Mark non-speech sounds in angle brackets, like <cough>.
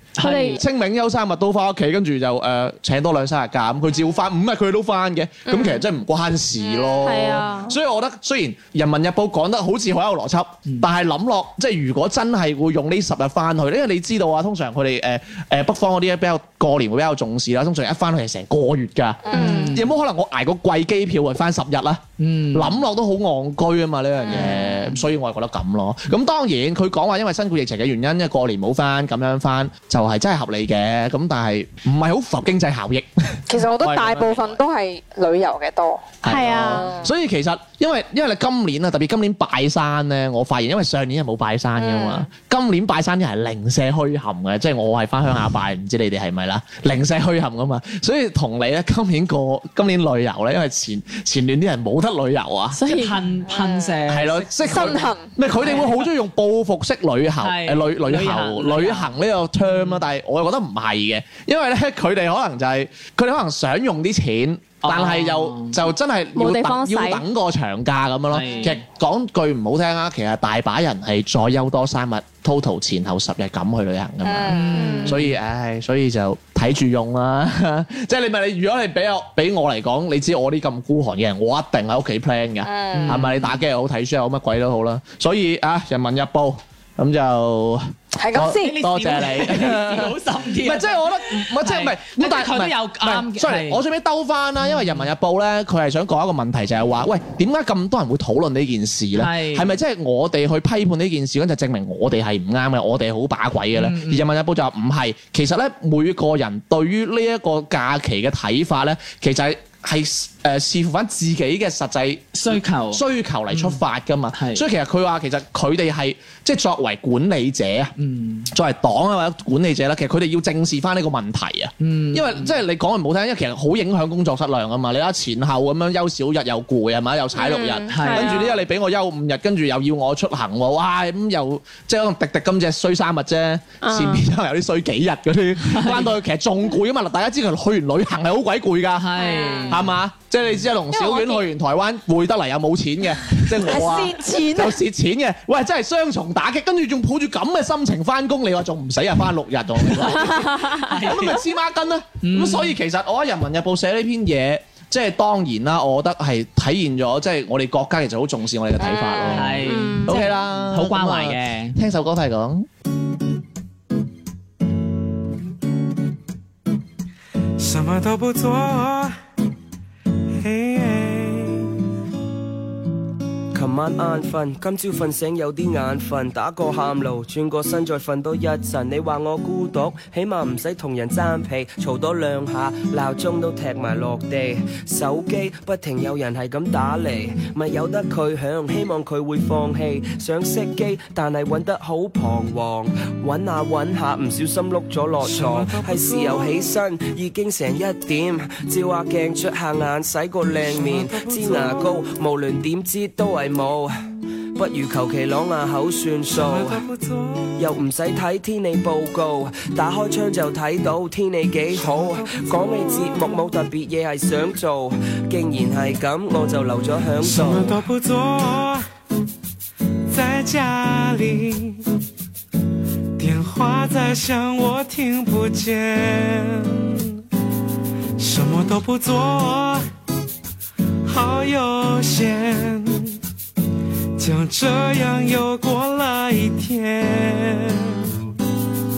佢哋清明休三日都翻屋企，跟住就誒、呃、請多兩三日假，咁佢照翻五日佢都翻嘅，咁、其實真係唔關事嗯咯。係啊所以我覺得雖然《人民日報》講得好似好有邏輯，嗯但係諗落即係如果真係會用呢十日翻去，因為你知道啊，通常佢哋誒誒北方嗰啲比較過年會比較重視啦，通常一翻去係成個月㗎，嗯有冇可能我捱個貴機票係翻十日啊啦？嗯諗落都好戇居啊嘛呢樣嘢，咁所以我係覺得咁咯。咁當然佢講話因為新冠疫情嘅原因，因為過年冇翻咁樣翻，就係真係合理嘅。咁但係唔係好符合經濟效益。其實我覺得大部分都係旅遊嘅多，係啊，所以其實因為因為你今年啊，特別今年拜山咧，我發現因為上年係冇拜山噶嘛，今年拜山又係零舍虛冚嘅，即係我係翻鄉下拜，唔知你哋 <laughs> 係咪啦？零舍虛冚噶嘛，所以同你咧今年過今年旅遊咧，因為前前年啲人冇得旅遊啊。所以嗯噴噴射係咯，即係佢身痕唔係佢哋會好中意用報復式旅行係誒旅旅旅遊行嗯旅行呢個 term 啦，但係我又覺得唔係嘅，因為咧 <laughs> 佢哋可能就係佢哋可能想用啲錢。哦但係又就真係要冇地等方使要等個長假咁樣咯。係其實講句唔好聽啊，其實大把人係再休多三日，total 前後十日咁去旅行噶嘛。嗯所以唉，所以就睇住用啦。 <laughs> 即係你咪你，如果你俾我俾我嚟講，你知我啲咁孤寒嘅人，我一定喺屋企 plan 嘅，係咪、你打機又好，睇書又好，乜鬼都好啦。所以啊，《人民日報》咁就係咁先。多謝你。好深唔啲係，啊即！係我覺得唔係，即係唔係係咁，但係佢都有唔係啱嘅 Sorry，係我最尾兜翻啦，因為《人民日報》咧，佢係想講一個問題，就係話，喂，點解咁多人會討論呢件事咧？係係咪即係我哋去批判呢件事，咁就證明我哋係唔啱嘅，我哋好把鬼嘅咧？嗯而《人民日報》就話唔係，其實咧每個人對於呢一個假期嘅睇法咧，其實係係誒視乎翻自己嘅實際。需求需求嚟出發噶嘛，哦嗯係所以其實佢話其實佢哋係即係作為管理者啊，嗯作為黨啊或者管理者啦，其實佢哋要正視翻呢個問題啊，嗯，因為即係你講句唔好聽，因為其實好影響工作質量啊嘛。你睇下前後咁樣休少日又攰係咪？又踩六日，嗯係啊跟住呢你俾我休五日，跟住又要我出行喎，哇咁又即係可能滴滴今隻衰三日啫，啊前面可能有啲衰幾日嗰 <laughs> 啲，翻到去其實仲攰啊嘛。嗱，大家知佢去完旅行係好鬼攰㗎。係係嘛？即係你知啊，同小丸去完台灣，攰得嚟又冇錢嘅，即 <laughs> 係我啊，係蝕錢就啊蝕錢嘅。喂，真係雙重打擊，跟住仲抱住咁嘅心情翻工，你話仲唔死啊？翻六日我同你 <laughs> 講咁咪黐孖筋啦。嗯咁所以其實我喺《人民日報》寫呢篇嘢，即係當然啦，我覺得係體現咗即係我哋國家其實好重視我哋嘅睇法咯。係嗯 OK 啦，好關懷咁啊。嘅。聽首歌睇講。什么都不做，嘿琴晚晏瞓，今朝瞓醒有啲眼瞓，打個喊路，轉個身再瞓多一陣。你話我孤獨，起碼唔使同人爭被，嘈多兩下，鬧鐘都踢埋落地，手機不停有人係咁打嚟，咪由得佢響，希望佢會放棄。想熄機，但係揾得好彷徨，揾下揾下，唔小心碌咗落床，係時候起身，已經成一點，照下鏡，捽下眼，洗個靚面，支牙膏，無論點知都係冇，不如求其啷下口算數。不做，又唔使睇天氣報告，打開窗就睇到天氣幾好。講起節目冇特別嘢係想做，竟然係咁，我就留咗響什么度。都不做，在家里，电话在响，我听不见，什么都不做，好悠闲，就这样又过了一天。